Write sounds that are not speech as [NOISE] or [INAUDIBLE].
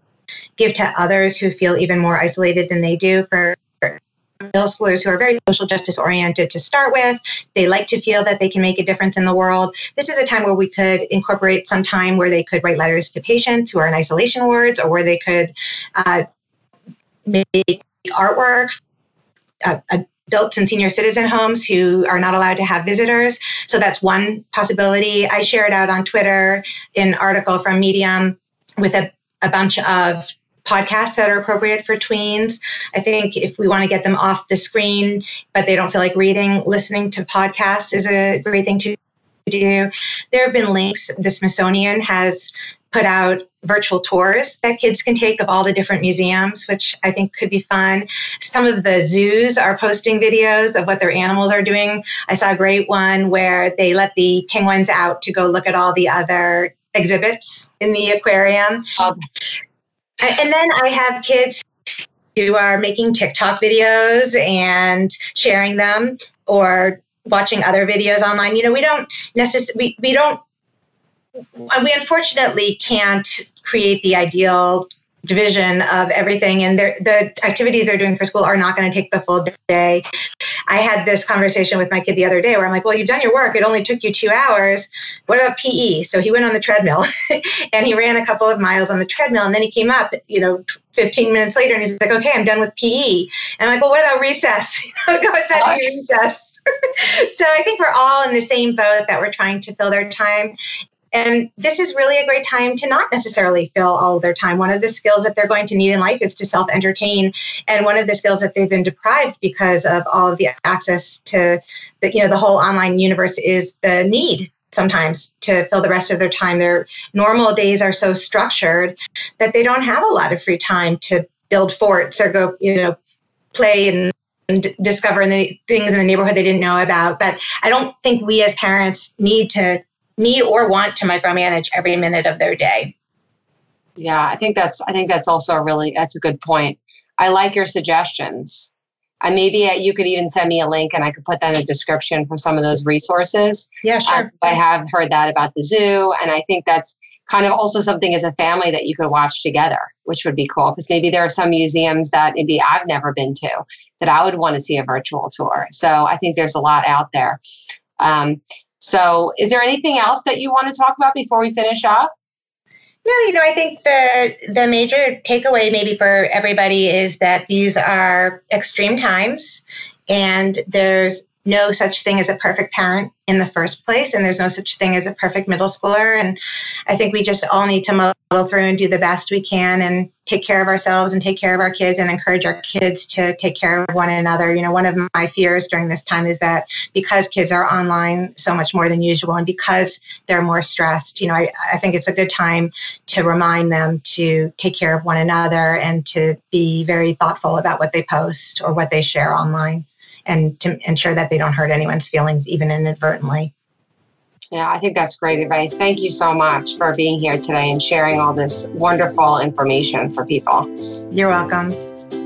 give to others who feel even more isolated than they do for middle schoolers who are very social justice oriented to start with. They like to feel that they can make a difference in the world. This is a time where we could incorporate some time where they could write letters to patients who are in isolation wards or where they could uh, make artwork. Uh, adults and senior citizen homes who are not allowed to have visitors. So that's one possibility. I shared out on Twitter an article from Medium with a, a bunch of podcasts that are appropriate for tweens. I think if we want to get them off the screen, but they don't feel like reading, listening to podcasts is a great thing to do. There have been links. The Smithsonian has put out virtual tours that kids can take of all the different museums, which I think could be fun. Some of the zoos are posting videos of what their animals are doing. I saw a great one where they let the penguins out to go look at all the other exhibits in the aquarium. Oh. And then I have kids who are making TikTok videos and sharing them or watching other videos online. You know, we don't necessarily, we, we don't, we unfortunately can't create the ideal division of everything and the activities they're doing for school are not going to take the full day. I had this conversation with my kid the other day where i'm like well you've done your work. It only took you two hours. What about pe so he went on the treadmill [LAUGHS] and he ran a couple of miles on the treadmill and then he came up you know 15 minutes later and he's like okay i'm done with pe and i'm like well what about recess? [LAUGHS] Go outside and recess. [LAUGHS] So I think we're all in the same boat that we're trying to fill their time. And this is really a great time to not necessarily fill all of their time. One of the skills that they're going to need in life is to self entertain. And one of the skills that they've been deprived because of all of the access to the, you know, the whole online universe is the need sometimes to fill the rest of their time. Their normal days are so structured that they don't have a lot of free time to build forts or go, you know, play and discover the things in the neighborhood they didn't know about. But I don't think we as parents need to need or want to micromanage every minute of their day. Yeah, I think that's I think that's also a really that's a good point. I like your suggestions. And maybe uh, you could even send me a link and I could put that in the description for some of those resources. Yeah, sure. Um, I have heard that about the zoo. And I think that's kind of also something as a family that you could watch together, which would be cool. Because maybe there are some museums that maybe I've never been to that I would want to see a virtual tour. So I think there's a lot out there. Um, so, is there anything else that you want to talk about before we finish up? No, you know, I think the the major takeaway maybe for everybody is that these are extreme times and there's no such thing as a perfect parent in the first place, and there's no such thing as a perfect middle schooler. And I think we just all need to muddle through and do the best we can and take care of ourselves and take care of our kids and encourage our kids to take care of one another. You know, one of my fears during this time is that because kids are online so much more than usual and because they're more stressed, you know, I, I think it's a good time to remind them to take care of one another and to be very thoughtful about what they post or what they share online and to ensure that they don't hurt anyone's feelings, even inadvertently. Yeah, I think that's great advice. Thank you so much for being here today and sharing all this wonderful information for people. You're welcome.